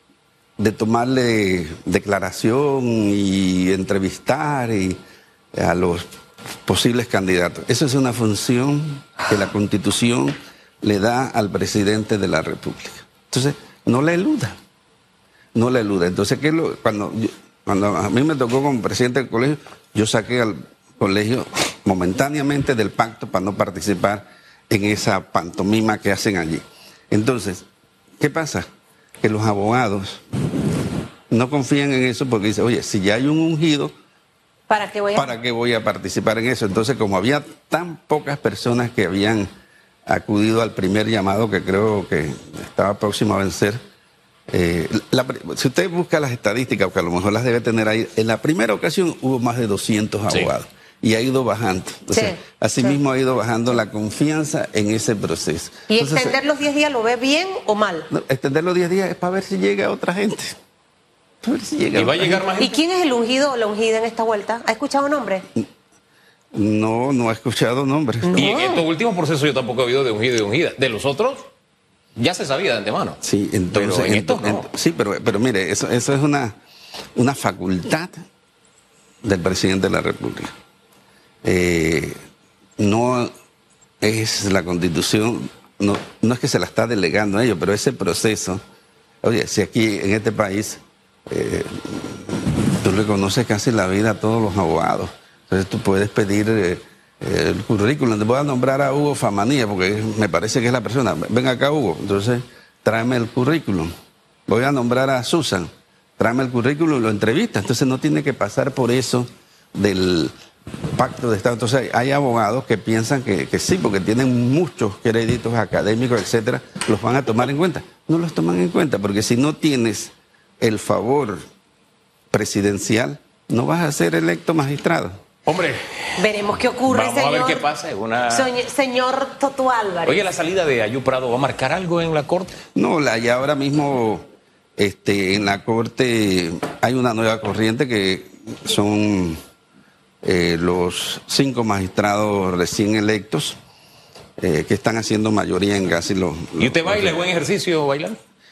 de tomarle declaración y entrevistar y a los posibles candidatos. Eso es una función que la Constitución le da al presidente de la República. Entonces, no la eluda. No la eluda. Entonces, ¿qué es lo- cuando, cuando a mí me tocó como presidente del colegio, yo saqué al colegio momentáneamente del pacto para no participar en esa pantomima que hacen allí. Entonces, ¿qué pasa? Que los abogados no confían en eso porque dicen, oye, si ya hay un ungido, ¿Para qué voy a...? ¿para qué voy a participar en eso? Entonces, como había tan pocas personas que habían acudido al primer llamado, que creo que estaba próximo a vencer, eh, la si usted busca las estadísticas, que a lo mejor las debe tener ahí, en la primera ocasión hubo más de 200 Sí. abogados y ha ido bajando. Entonces, Sí, asimismo ha ido bajando la confianza en ese proceso. ¿Y Entonces, extender los 10 días lo ve bien o mal? no, extender los 10 días es para ver si llega otra gente. Si ¿Y va a llegar gente. más ¿Y gente? quién es el ungido o la ungida en esta vuelta? ¿Ha escuchado nombre? No, no he escuchado nombres. Y en estos últimos procesos yo tampoco he oído de ungido y de ungida. De los otros, ya se sabía de antemano. Sí, entonces. Pero en estos ento- no. ent- sí, pero, pero mire, eso, eso es una, una facultad del presidente de la República. Eh, no es la constitución, no, no es que se la está delegando a ellos, pero ese proceso, oye, si aquí en este país eh, tú le conoces casi la vida a todos los abogados, entonces tú puedes pedir eh, eh, el currículum, te voy a nombrar a Hugo Famanía, porque me parece que es la persona, ven acá Hugo, entonces tráeme el currículum, voy a nombrar a Susan, tráeme el currículum y lo entrevista. Entonces no tiene que pasar por eso del pacto de Estado. Entonces hay abogados que piensan que, que sí, porque tienen muchos créditos académicos, etcétera, los van a tomar en cuenta. No los toman en cuenta, porque si no tienes el favor presidencial, no vas a ser electo magistrado. Hombre, Veremos qué ocurre, Vamos a señor. ver qué pasa, una- Señor Toto Álvarez. oye, la salida de Ayú Prado va a marcar algo en la corte. No, la, ya ahora mismo este, en la Corte hay una nueva corriente que son eh, los cinco magistrados recién electos eh, que están haciendo mayoría en casi los... ¿Y usted los- baila? ¿Es buen ejercicio bailar?